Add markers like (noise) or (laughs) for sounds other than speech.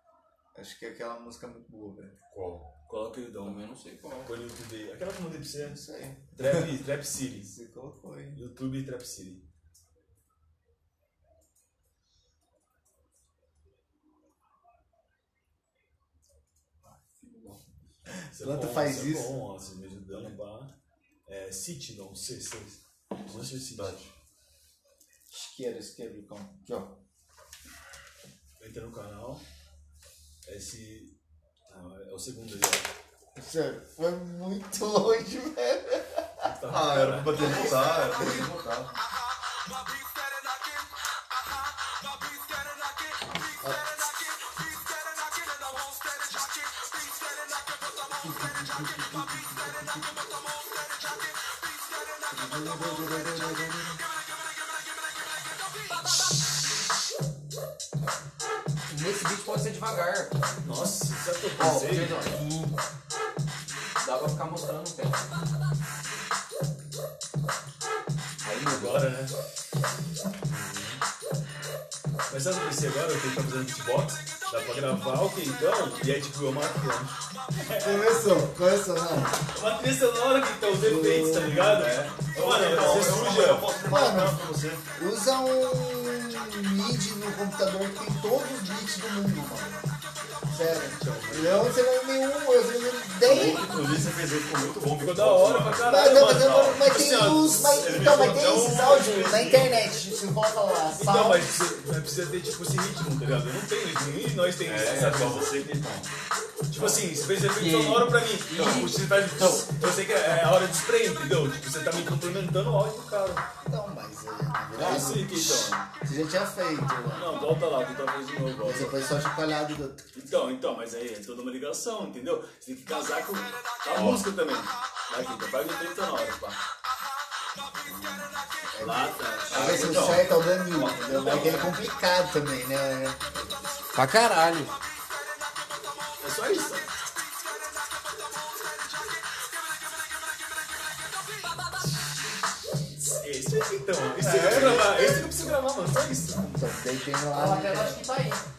Acho que aquela música é muito boa, velho. Qual? Coloca aí, Dom. Também Então, não sei qual. Põe no YouTube. Aquela que eu mandei pra É você. isso aí. Trap, (laughs) Trap City. Você colocou aí. YouTube Trap City. Isso é Planta bom, faz é isso. bom, ó, você me ajudando, pá. É, City, não, C, C. Manchester City. Isqueiro, isqueiro, Lucão. Aqui, ó. Entra no canal. É Esse. Ah, é o segundo já. Sério, foi muito longe, velho. Ah, era pra bater e voltar, era pra bater e voltar. Nesse beat pode ser devagar. Nossa, sabe o que eu Ó, pensei? perdão. Dá pra ficar mostrando o pé. Aí mudou. Agora, né? Uhum. Mas sabe o que eu pensei agora? Que ele tá fazendo beatbox? Dá pra gravar o que então? E aí, tipo, eu matando. Começou, começou, é mano. Uma trilha sonora que tá os efeitos, tá ligado? Mano, Então, você eu- suja. Eu posso preparar Mano. uma pra você. Usa um MIDI no computador que tem todos os beats do mundo, mano. Sério. Eu não sei mais nenhum, eu sei mais dez. Inclusive, você fez isso, ficou muito bom. Ficou da hora pra Mas, mas, caralho, mano. mas, tá, mas tem Assim, ó, os. Mas, ele então, mas fez tem até esses um- áudios na internet. Você volta lá. Então, Salve. mas precisa, mas precisa ter, tipo, esse ritmo, tá ligado? Eu não tenho isso, nem nós temos É, isso, sabe sabe? igual você que então. Tipo assim, você fez efeito E- sonoro pra mim. Então. Tipo, você faz. Eu sei que é a hora de spray, entendeu? Tipo, você tá me complementando o áudio do cara. Então, mas. é, Na É isso aí, verdade, que então. você já tinha feito, mano. Não, volta lá, tu tá de novo, Mas volta. depois só chocalhado do. Então, então, mas aí é toda uma ligação, entendeu? Você tem que casar com a música também. Aqui, então faz o efeito sonoro, pá. Lá tá. Pra ver se o certo é o Danilo, entendeu? Mas ele é complicado também, né? Pra caralho. É só isso. Esse aqui então. Esse que eu preciso gravar. Esse que eu preciso gravar, mano. Só isso. Então, daí tem lá. que tá aí.